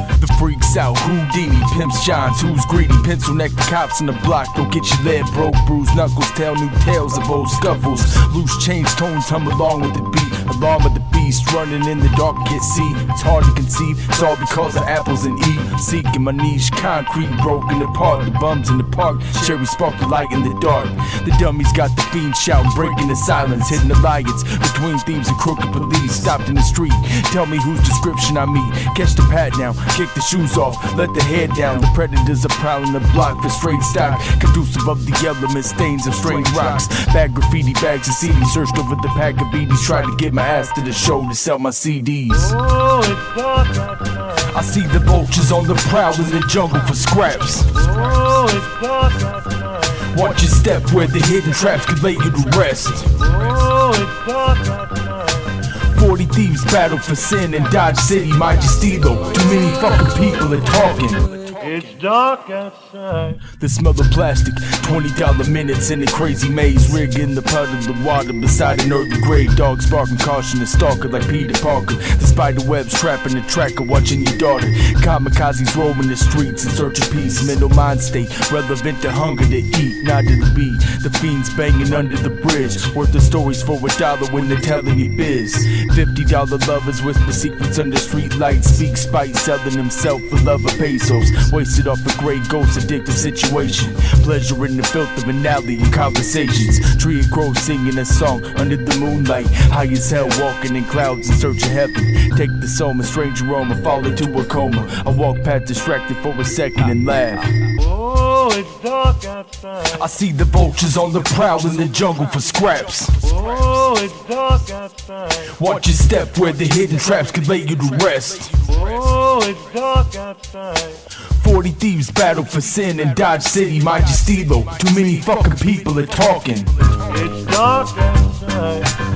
The freaks out, Houdini, pimps, shines, who's greedy? Pencil neck, the cops in the block, don't get your lead broke, bruised knuckles, tell new tales of old scuffles. Loose change tones hum along with the beat, alarm of the beast, running in the dark, can't see. It's hard to conceive, it's all because of apples and E. Seeking my niche, concrete broken apart, the bums in the park, cherry spark the light in the dark. The dummies got the fiend shouting, breaking the silence, hitting the alliance between thieves and crooked police. Stopped in the street, tell me whose description I meet. Catch the pad now, kick the shoes off, let the head down. The predators are prowling the block for straight stock, conducive of the elements, stains of strange rocks. Bag graffiti bags of CDs, searched over the pack of BDs, tried to get my ass to the show to sell my CDs. I see the vultures on the prowl in the jungle for scraps. Watch your step where the hidden traps could lay you to rest. Oh, it's dark outside. 40 thieves battle for sin in Dodge City, my your stilo. Too many fucking people are talking. It's dark outside. The smell of plastic, $20 minutes in a crazy maze. Rig in the puddle of the water beside an early grave. Dogs barking caution, and stalker like Peter Parker. The spider webs trapping the tracker, watching your daughter. Kamikazes roaming the streets in search of peace. Mental mind state, relevant to hunger to eat, not to the beat. The fiends banging under the bridge. Worth the stories for a dollar when they're telling you biz. $50 lovers whisper secrets under street lights. Speak spite, selling himself for love of pesos. Wasted off a great ghost addictive situation. Pleasure in the filth of an alley and conversations. Tree and crow singing a song under the moonlight. High as hell, walking in clouds in search of heaven. Take the soul, a strange aroma, fall into a coma. I walk past distracted for a second and laugh. Oh, it's dark outside. I see the vultures on the prowl in the jungle for scraps. Oh, it's dark outside. Watch your step where the hidden traps could lay you to rest. Oh, it's dark outside. 40 thieves battle for sin in Dodge City, mind your stilo. Too many fucking people are talking. It's dark outside.